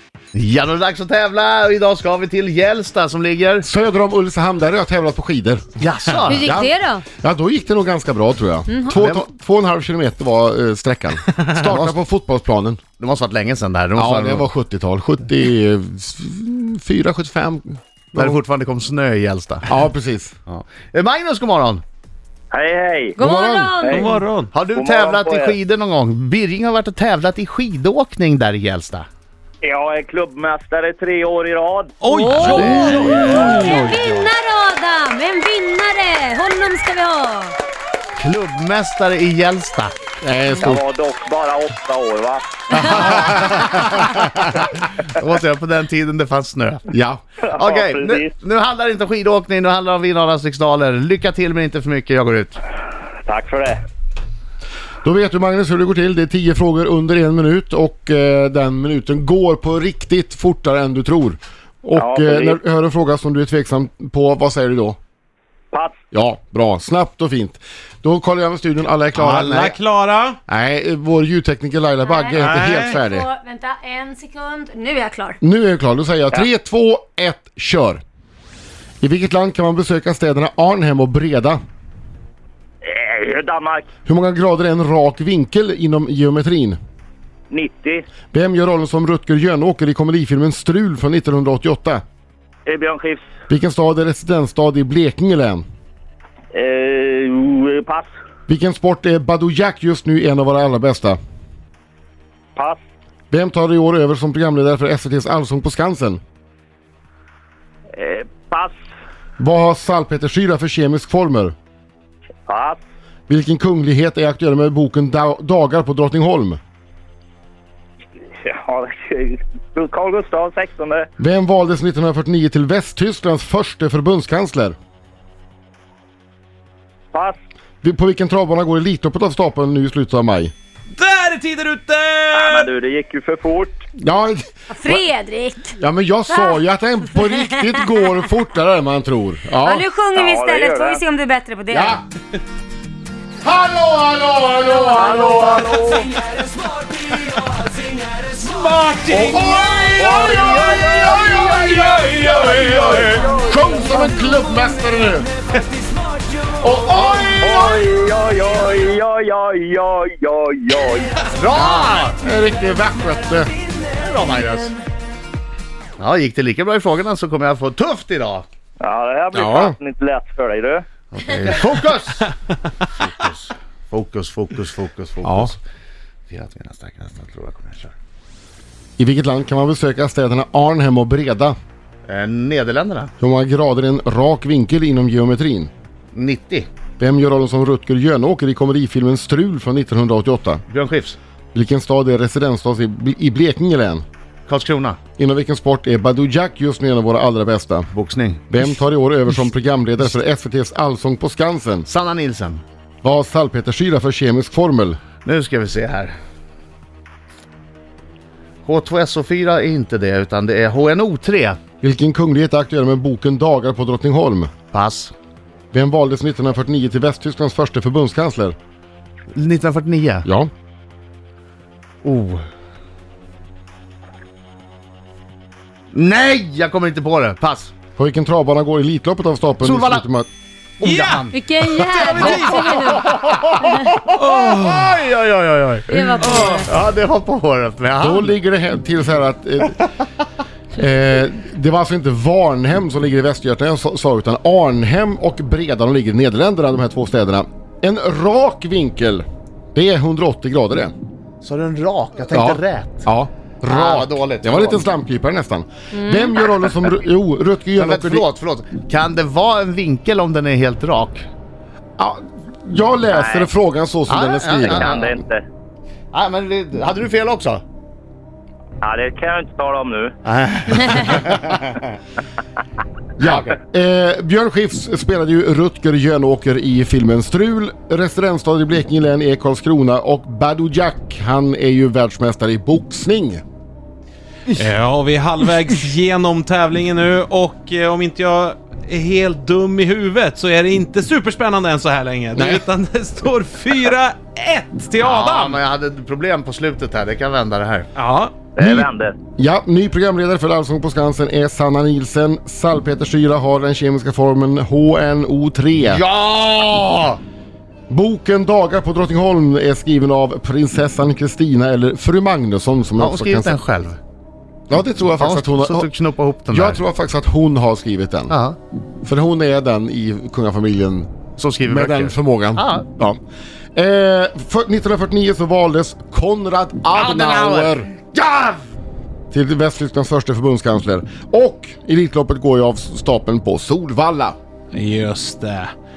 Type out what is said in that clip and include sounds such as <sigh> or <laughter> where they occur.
Ja, då är det dags att tävla och idag ska vi till Gällstad som ligger... Söder om Ulricehamn, där har jag tävlat på skidor. Jaså? Hur gick Ja. det då? Ja, då gick det nog ganska bra tror jag. Två, Mm, Det var- två och en halv kilometer var eh, <laughs> sträckan. Starta på fotbollsplanen. Det måste varit länge sedan det här. Det måste Ja, vara- det var 70-tal. 74, 75. När det fortfarande kom snö i Gällstad. Ja, precis. Eh, Magnus, god morgon. Hej hej! God morgon. morgon! God morgon! Har du God morgon tävlat på i er. skidor någon gång? Birging har varit och tävlat i skidåkning där i Gällstad. Jag är klubbmästare tre år i rad. Oj, oj, oj, En vinnare Adam! En vinnare! Honom ska vi ha! Klubbmästare i Gällstad. Eh, Jag stort. var dock bara åtta år va? Återigen, på den tiden det fanns snö. Ja. Okej, Ja, nu, precis. nu handlar det inte om skidåkning, nu handlar det om vinnarnas riksdaler. Lycka till men inte för mycket, jag går ut. Tack för det. Då vet du Magnus hur det går till. Det är 10 frågor under en minut och eh, den minuten går på riktigt fortare än du tror. Och Ja, eh, precis. när du hör en fråga som du är tveksam på, vad säger du då? Pass. Ja, bra. Snabbt och fint. Då kollar jag med studion. Alla är klara? Alla Nej. klara? Nej, vår ljudtekniker Laila Bagge är inte Nej. helt färdig. Två, vänta, en sekund. Nu är jag klar. Nu är jag klar. Då säger jag 3, 2, 1, kör! I vilket land kan man besöka städerna Arnhem och Breda? Eh, Danmark Hur många grader är en rak vinkel inom geometrin? 90. Vem gör rollen som Rutger Jönåker i komedifilmen Strul från 1988? Eh, Björn Skifs. Vilken stad är residensstad i Blekinge län? Eh, o- pass. Vilken sport är Badoo Jack just nu en av våra allra bästa? Pass. Vem tar i år över som programledare för SVT's Allsång på Skansen? Eh, pass. Vad har salpetersyra för kemisk formel? Pass. Vilken kunglighet är aktuell med boken da- Dagar på Drottningholm? Ja, <laughs> Carl Gustaf 16. Vem valdes 1949 till Västtysklands första förbundskansler? Pass. Vi- På vilken travbana går Elitloppet av stapeln nu i slutet av maj? Där är tiden ute! Men du, det gick ju för fort. Ja, Fredrik! ja men jag sa ju att den på riktigt går fortare än man tror. Ja, Ja. nu sjunger vi Ja, det istället, gör får vi det. se om du är bättre på det. ja. Hallå, hallå, hallå, hallå, hallå! Martin! Oj, oj, oj, oj, oj, oj, oj, oj! Sjung som en klubbmästare nu! Och oj, oj! Oj, oj, oj, oj, oj, oj, oj, oj. Bra! En riktig västgöte. Bra Magnus. Ja, gick det lika bra i frågorna så kommer jag få tufft idag. Ja, det här blir Ja. fasen inte lätt för dig du. Eh, Fokus! Fokus, fokus, fokus, fokus. fokus. Fyra att vinna starka hästar, tror jag kommer jag köra. I vilket land kan man besöka städerna Arnhem och Breda? Eh, Nederländerna, Hur många grader är en rak vinkel inom geometrin? 90. Vem gör rollen som Rutger Jönåker i komedifilmen Strul från 1988? Björn Skifs, Vilken stad är residensstad i, i Blekinge län? Karlskrona, Inom vilken sport är Badoo Jack just nu en av våra allra bästa? boxning. Vem tar i år över som programledare för SVT's Allsång på Skansen? Sanna Nilsen. Vad har salpetersyra för kemisk formel? Nu ska vi se här. H2SO4 är inte det, utan det är HNO3. Vilken kunglighet är aktuell med boken Dagar på Drottningholm? Pass. Vem valdes 1949 till Västtysklands första förbundskansler? 1949. Ja. Oh. Nej, jag kommer inte på det. Pass. På vilken travbana går Elitloppet av stapeln? i Solvalla. slutet av maj? Ja! Vilken jävla nu. Oj, oj, oj, oj, oj. Det var bra. Ja, det var på håret. Men Då han... ligger det här till så här att... Eh, eh, det var alltså inte Varnhem som ligger i Västergötland jag sa- sa utan Arnhem och Breda, de ligger i Nederländerna de här två städerna. En rak vinkel, det är 180 grader det. Så den rak. Jag tänkte rätt. Ja. Rak. Ah, vad dåligt. Mm. Det var lite slamkrypare nästan. Vem gör rollen som... Ru- Jo, Rutger Men vänta, Jönåker... förlåt, förlåt. Kan det vara en vinkel om den är helt rak? Ja, jag läser Nej. frågan så som Ah, den är ja, skriven. ja, ja. Kan det inte. Nej, men det- hade du fel också? Ja, det kan jag inte tala om nu. Ja. Eh, Björn Skifs spelade ju Rutger Jönåker i filmen Strul. Residensstad i Blekinge län är Karlskrona och Badoo Jack, han är ju världsmästare i boxning. <laughs> Ja, vi är halvvägs genom tävlingen nu och eh, om inte jag är helt dum i huvudet så är det inte superspännande än så här länge. Nej. Utan det står 4-1 till Ja, Adam. men jag hade ett problem på slutet här. Det kan vända det här. Ja, Det vänder. Ja, ny programledare för Allsång på Skansen är Sanna Nielsen. Salpetersyra har den kemiska formen HNO3. Ja! Boken Dagar på Drottningholm är skriven av prinsessan Kristina eller fru Magnusson som Har jag hon också skrivit kan den se- själv? Ja, det tror jag Har faktiskt hon att hon har. suttit och knoppat ihop den där? Jag tror faktiskt att hon har skrivit den. Ja, För hon är den i kungafamiljen så skriver med den böcker. förmågan. Ja. Ja. Eh, för 1949 så valdes Konrad Adenauer Ja! till Västtysklands första förbundskansler. Och Elitloppet går ju av stapeln på Solvalla. just det.